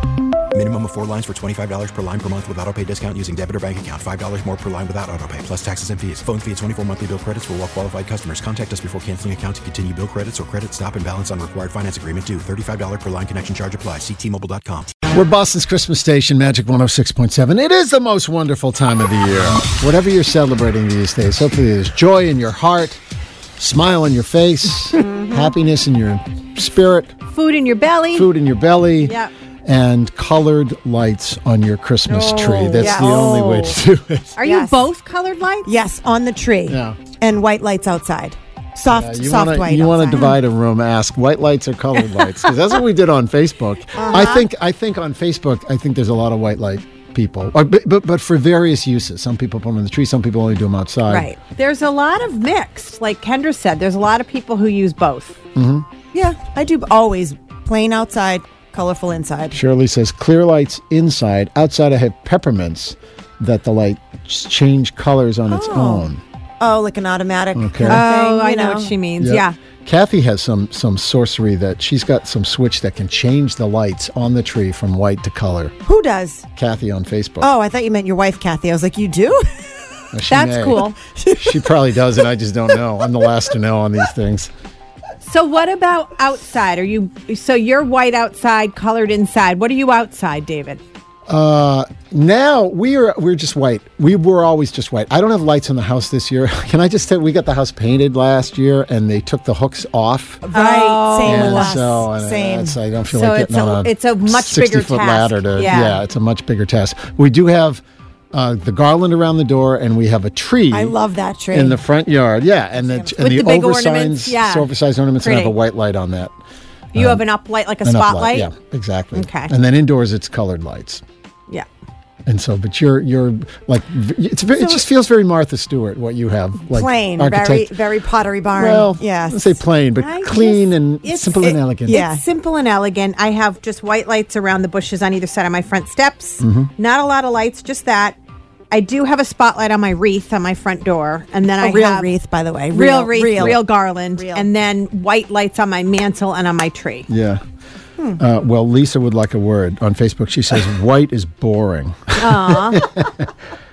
Minimum of four lines for $25 per line per month with auto pay discount using debit or bank account. $5 more per line without auto pay, plus taxes and fees. Phone fee at 24 monthly bill credits for all well qualified customers. Contact us before canceling account to continue bill credits or credit stop and balance on required finance agreement due. $35 per line connection charge apply. Ctmobile.com. We're Boston's Christmas station, Magic 106.7. It is the most wonderful time of the year. Whatever you're celebrating these days, hopefully there's joy in your heart, smile on your face, happiness in your spirit, Food in your belly. food in your belly. Yep. And colored lights on your Christmas tree. No. That's Yes. the only way to do it. Are Yes. you both colored lights? Yes, on the Oh. tree. Yeah. And white lights outside. Soft, You soft wanna- white. You want to outside. divide a room. Ask white lights or colored lights because that's what we did on Facebook. Uh-huh. I think I think on Facebook I think there's a lot of white light people, or, but, but but for various uses. Some people put them in the tree. Some people only do them outside. Right. There's a lot of mix. Like Kendra said, there's a lot of people who use both. Mm-hmm. Yeah, I do always plain outside, colorful inside. Shirley says clear lights inside. Outside I have peppermints that the light s- change colors on its Oh. own. Oh, like an automatic. Okay. kind of Oh, thing, I you know what she means. Yeah. Kathy has some some sorcery that she's got some switch that can change the lights on the tree from white to color. Who does? Kathy on Facebook. Oh, I thought you meant your wife, Kathy. I was like, you do? Now, she That's may. cool. She probably does, and I just don't know. I'm the last to know on these things. So what about outside? Are you so you're white outside, colored inside? What are you outside, David? Now we are we're just white. We were always just white. I don't have lights in the house this year. Can I just say we got the house painted last year, and they took the hooks off. Right. Same And with us. so and Same. It's, I don't feel Oh, So like it's getting on a- a, it's a much bigger 60 foot task. ladder to Yeah. it's a much bigger task. We do have uh, the garland around the door, and we have a tree. I love that tree. in the front yard. Yeah, and the and With the, the big oversized ornaments, yeah. oversized ornaments, and I have Pretty. a white light on that. You have an up light, like a An spotlight. uplight, Yeah, exactly. Okay. And then indoors, it's colored lights. yeah. And so, but you're you're like v- it's ve- it just feels very Martha Stewart what you have like plain, architect- very very pottery barn. well yes. let's say plain but I clean just- and it's- simple and it- elegant yeah. It's simple and elegant. I have just white lights around the bushes on either side of my front steps. Mm-hmm. Not a lot of lights, just that. I do have a spotlight on my wreath on my front door, and then A I real have wreath, by the way. real, Real- wreath, real. real, garland, Real. and then white lights on my mantle and on my tree. yeah. Uh, well, Lisa would like a word on Facebook. She says white is boring.